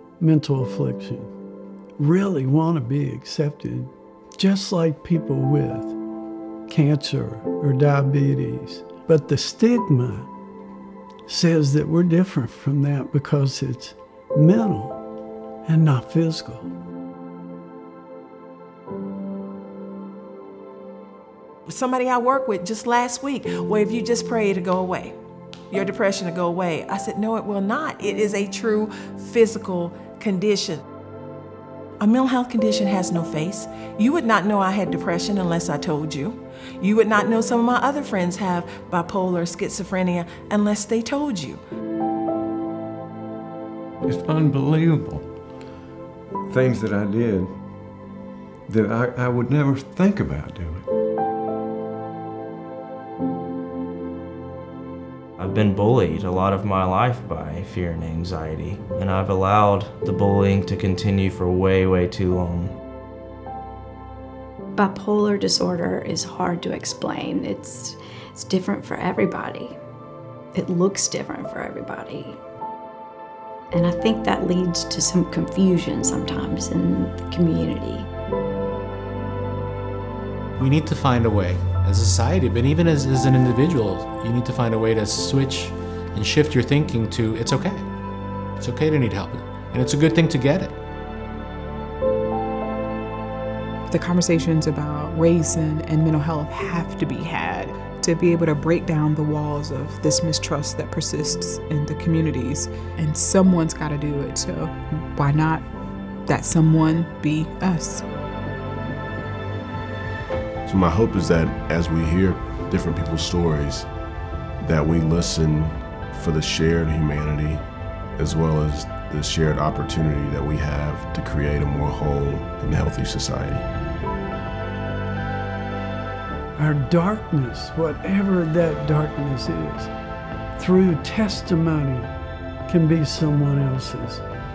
mental affliction really want to be accepted, just like people with cancer or diabetes. But the stigma says that we're different from that because it's mental and not physical. Somebody I work with just last week, well, if you just pray to go away, your depression to go away. I said, no, it will not. It is a true physical condition. A mental health condition has no face. You would not know I had depression unless I told you. You would not know some of my other friends have bipolar, schizophrenia, unless they told you. It's unbelievable. Things that I did that I, I would never think about doing. I've been bullied a lot of my life by fear and anxiety, and I've allowed the bullying to continue for way, way too long. Bipolar disorder is hard to explain. It's, it's different for everybody. It looks different for everybody. And I think that leads to some confusion sometimes in the community. We need to find a way as a society, but even as, as an individual, you need to find a way to switch and shift your thinking to it's okay. It's okay to need help. And it's a good thing to get it. The conversations about race and, and mental health have to be had to be able to break down the walls of this mistrust that persists in the communities. And someone's got to do it. So why not that someone be us? So my hope is that as we hear different people's stories, that we listen for the shared humanity as well as the shared opportunity that we have to create a more whole and healthy society. Our darkness, whatever that darkness is, through testimony can be someone else's